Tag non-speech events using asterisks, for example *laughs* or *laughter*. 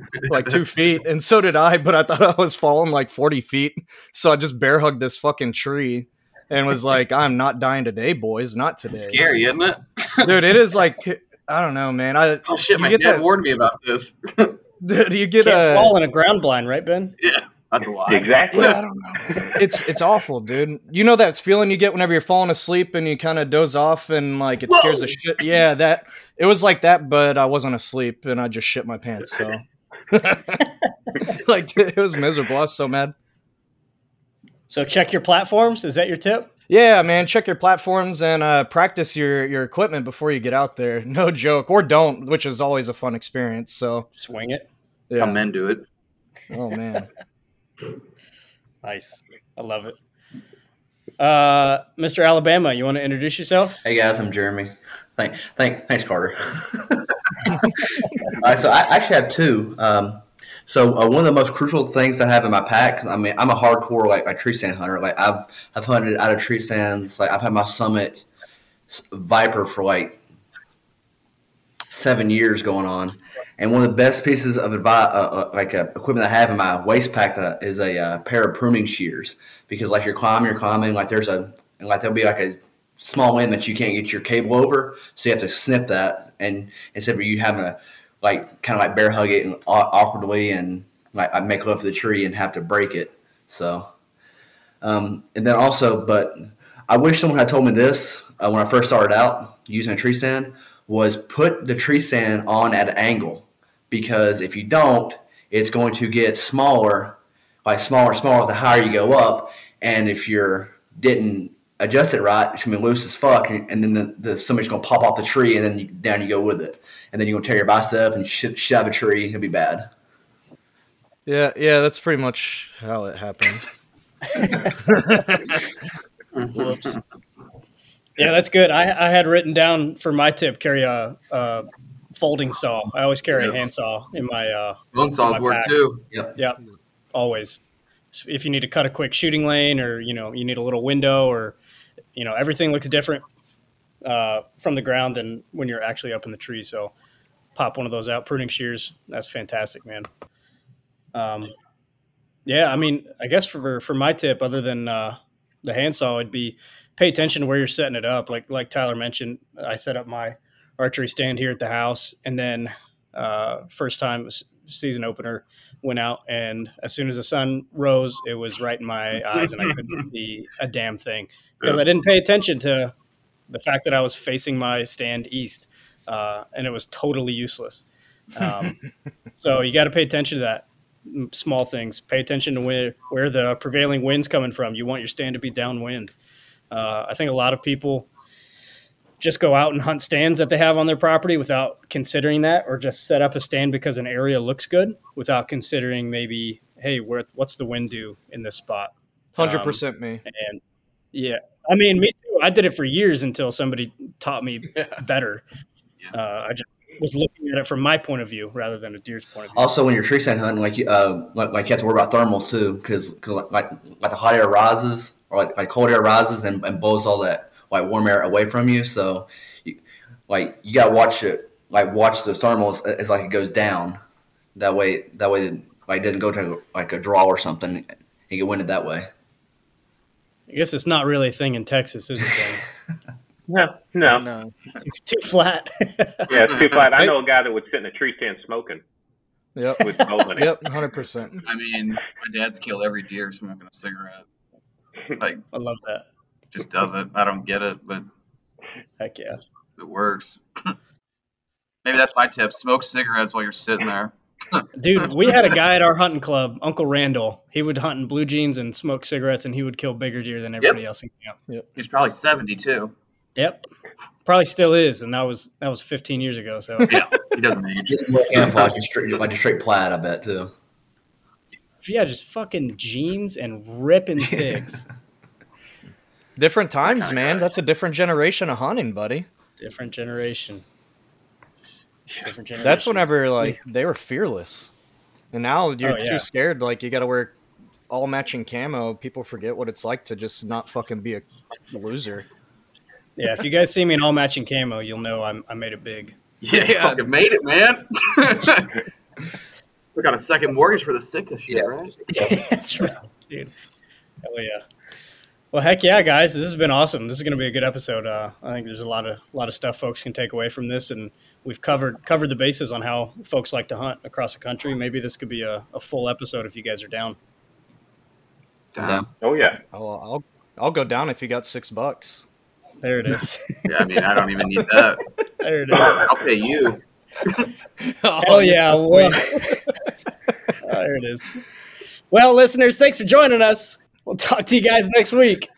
like two *laughs* feet, and so did I. But I thought *laughs* I was falling like forty feet, so I just bear hugged this fucking tree and was like, "I'm not dying today, boys, not today." It's scary, isn't it? dude. It is like *laughs* I don't know, man. I Oh shit, my dad that- warned me about this. *laughs* do you get Can't a fall in a ground blind, right, Ben? yeah. That's a lot. Exactly. I don't know. It's it's awful, dude. You know that feeling you get whenever you're falling asleep and you kind of doze off and like it scares the shit. Yeah, that it was like that, but I wasn't asleep and I just shit my pants. So, *laughs* *laughs* like, it was miserable. I was so mad. So check your platforms. Is that your tip? Yeah, man. Check your platforms and uh, practice your your equipment before you get out there. *laughs* No joke, or don't, which is always a fun experience. So, Swing it. That's how yeah. men do it. Oh man. *laughs* Nice. I love it. Uh, Mr. Alabama, you want to introduce yourself? Hey guys, I'm Jeremy. Thank, thank, thanks, Carter. *laughs* All right, so I actually have two. Um, so uh, one of the most crucial things I have in my pack. I mean, I'm a hardcore like, tree stand hunter. Like I've I've hunted out of tree stands. Like I've had my Summit Viper for like seven years going on. And one of the best pieces of advice, uh, uh, like uh, equipment I have in my waist pack, that is a uh, pair of pruning shears. Because like you're climbing, you're climbing. Like there's a like there'll be like a small end that you can't get your cable over, so you have to snip that. And instead of you having to like kind of like bear hug it and awkwardly and like I make love to the tree and have to break it. So, um, and then also, but I wish someone had told me this uh, when I first started out using a tree stand was put the tree stand on at an angle because if you don't, it's going to get smaller, like smaller, smaller the higher you go up. And if you're didn't adjust it right, it's gonna be loose as fuck, and, and then the, the somebody's gonna pop off the tree, and then you, down you go with it, and then you're gonna tear your bicep and shit, shove a tree, it'll be bad. Yeah, yeah. That's pretty much how it happened. *laughs* Whoops. yeah, that's good. I, I had written down for my tip carry a, a folding saw. I always carry a handsaw in my uh, Bone saws work pack. too. Yep, always. So If you need to cut a quick shooting lane, or you know, you need a little window, or you know, everything looks different uh, from the ground than when you're actually up in the tree. So, pop one of those out. Pruning shears, that's fantastic, man. Um, yeah, I mean, I guess for for my tip, other than uh, the handsaw, it'd be pay attention to where you're setting it up. Like like Tyler mentioned, I set up my archery stand here at the house, and then uh, first time season opener went out, and as soon as the sun rose, it was right in my *laughs* eyes, and I couldn't see a damn thing because I didn't pay attention to the fact that I was facing my stand east, uh, and it was totally useless. Um, *laughs* so you got to pay attention to that small things. Pay attention to where where the prevailing wind's coming from. You want your stand to be downwind. Uh, I think a lot of people just go out and hunt stands that they have on their property without considering that, or just set up a stand because an area looks good without considering maybe, hey, where what's the wind do in this spot? Hundred Um, percent me. And yeah, I mean, me too. I did it for years until somebody taught me *laughs* better. Uh, I just was looking at it from my point of view rather than a deer's point of view. Also, when you're tree stand hunting, like you, uh, like, like you have to worry about thermals too, because like like the hot air rises or like, like cold air rises and, and blows all that like warm air away from you. So, you, like you gotta watch it, like watch the thermals as like it goes down. That way, that way, like it doesn't go to like a draw or something. and get it that way. I guess it's not really a thing in Texas, is it? Then? *laughs* No, no. No. Too flat. Yeah, it's too flat. I know a guy that would sit in a tree stand smoking Yep. with bow. Yep. Hundred percent. I mean, my dad's killed every deer smoking a cigarette. Like, I love that. Just does it. I don't get it, but Heck yeah. it works. *laughs* Maybe that's my tip: smoke cigarettes while you're sitting there. *laughs* Dude, we had a guy at our hunting club, Uncle Randall. He would hunt in blue jeans and smoke cigarettes, and he would kill bigger deer than everybody else in camp. He's probably seventy-two. Yep, probably still is, and that was that was 15 years ago. So *laughs* Yeah, he doesn't age. Camouflage and straight, like a straight plaid, I bet too. yeah, just fucking jeans and ripping cigs. Different times, man. guy. That's a different generation of hunting, buddy. Different generation. Different generation. That's whenever like *laughs* they were fearless, and now you're Oh, yeah. too scared. Like you got to wear all matching camo. People forget what it's like to just not fucking be a loser. Yeah, if you guys see me in all matching camo, you'll know I'm, I made it big. Yeah, you fucking made it, man. *laughs* we got a second mortgage for the sick of shit, Yeah. right? *laughs* That's right, dude. Hell yeah. Well, heck yeah, guys! This has been awesome. This is going to be a good episode. Uh, I think there's a lot of a lot of stuff folks can take away from this, and we've covered covered the bases on how folks like to hunt across the country. Maybe this could be a, a full episode if you guys are down. Down? Oh yeah. I'll, I'll I'll go down if you got six bucks. There it *laughs* is. yeah, I mean, I don't even need that. *laughs* there it is. I'll pay you. *laughs* oh yeah! Well, there it is. Well, listeners, thanks for joining us. We'll talk to you guys next week.